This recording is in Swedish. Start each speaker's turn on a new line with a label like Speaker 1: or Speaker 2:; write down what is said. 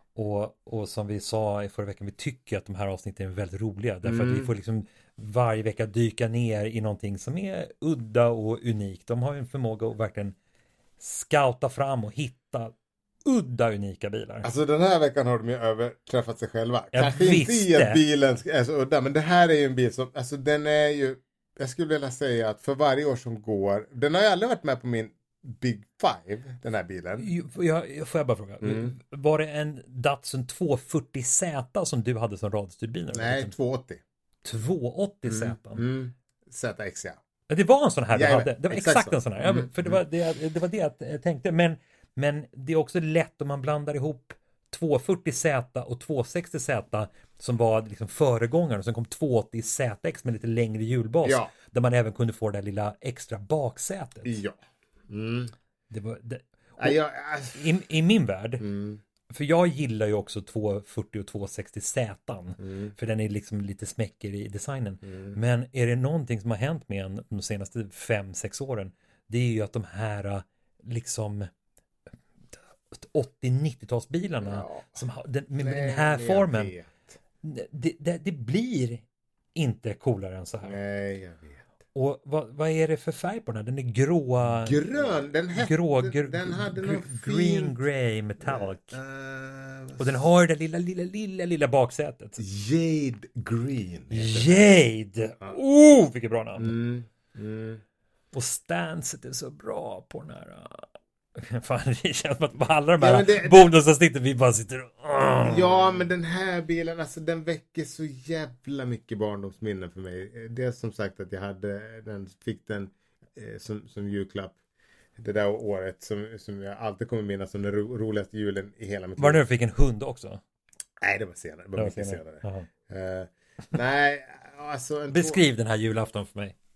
Speaker 1: Och, och som vi sa i förra veckan, vi tycker att de här avsnitten är väldigt roliga. Därför att
Speaker 2: Mm.
Speaker 1: vi får liksom varje vecka dyka ner i någonting som är udda och unikt. De har ju en förmåga att verkligen scouta fram och hitta udda unika bilar.
Speaker 2: Alltså den här veckan har de ju överträffat sig själva.
Speaker 1: Jag
Speaker 2: Kanske inte i
Speaker 1: visste.
Speaker 2: att bilen är så udda, men det här är ju en bil som, alltså den är ju, jag skulle vilja säga att för varje år som går, den har ju aldrig varit med på min Big Five, den här bilen.
Speaker 1: Jag, får jag bara fråga,
Speaker 2: Mm.
Speaker 1: var det en Datsun 240Z som du hade som radstyrd bil?
Speaker 2: Nej,
Speaker 1: liten?
Speaker 2: 280.
Speaker 1: 280Z?
Speaker 2: Mm. ZX ja.
Speaker 1: Ja, Det var en sån här du
Speaker 2: Jajamän,
Speaker 1: hade. Det var
Speaker 2: exakt
Speaker 1: exakt, en sån här. Ja,
Speaker 2: Mm,
Speaker 1: för det var det, det var det jag tänkte. Men, men det är också lätt om man blandar ihop 240Z och 260Z som var liksom föregångaren. Sen kom 280ZX med lite längre hjulbas.
Speaker 2: Ja.
Speaker 1: Där man även kunde få det där lilla extra baksätet.
Speaker 2: Ja. Mm.
Speaker 1: Det var, det,
Speaker 2: Nej, jag, alltså,
Speaker 1: i, I min värld,
Speaker 2: mm.
Speaker 1: För jag gillar ju också 240 och 260Z.
Speaker 2: Mm.
Speaker 1: För den är liksom lite smäcker i designen.
Speaker 2: Mm.
Speaker 1: Men är det någonting som har hänt med en de senaste 5-6 åren det är ju att de här äh, liksom 80-90-talsbilarna
Speaker 2: Ja.
Speaker 1: som har, den, med, med den här formen det, det, det blir inte coolare än så här.
Speaker 2: Nej, jag vet.
Speaker 1: Och vad, vad är det för färg på den? Den är gråa
Speaker 2: Grön, den hette,
Speaker 1: grå,
Speaker 2: den,
Speaker 1: gr,
Speaker 2: den hade
Speaker 1: gr, green
Speaker 2: fin...
Speaker 1: grey metallic.
Speaker 2: Vad
Speaker 1: Och den har det lilla, lilla, lilla, lilla baksätet.
Speaker 2: Jade Green.
Speaker 1: Jade! Oh, vilket bra namn!
Speaker 2: den. Mm. Mm.
Speaker 1: Och stanset är så bra på den här. Fan, det känns som att på alla de
Speaker 2: Ja,
Speaker 1: här
Speaker 2: det-
Speaker 1: bonusavsnitten vi bara sitter och...
Speaker 2: Ja, men den här bilen, alltså den väcker så jävla mycket barndomsminnen för mig. Det är som sagt att jag hade den, fick den eh, som, som julklapp det där året som, som jag alltid kommer minnas som den ro, roligaste julen i hela mitt
Speaker 1: Var det
Speaker 2: liv.
Speaker 1: när du fick en hund också?
Speaker 2: Nej, det var senare. Det var
Speaker 1: Det var
Speaker 2: mycket
Speaker 1: senare.
Speaker 2: senare. Eh, nej, alltså...
Speaker 1: Beskriv den här julafton för mig.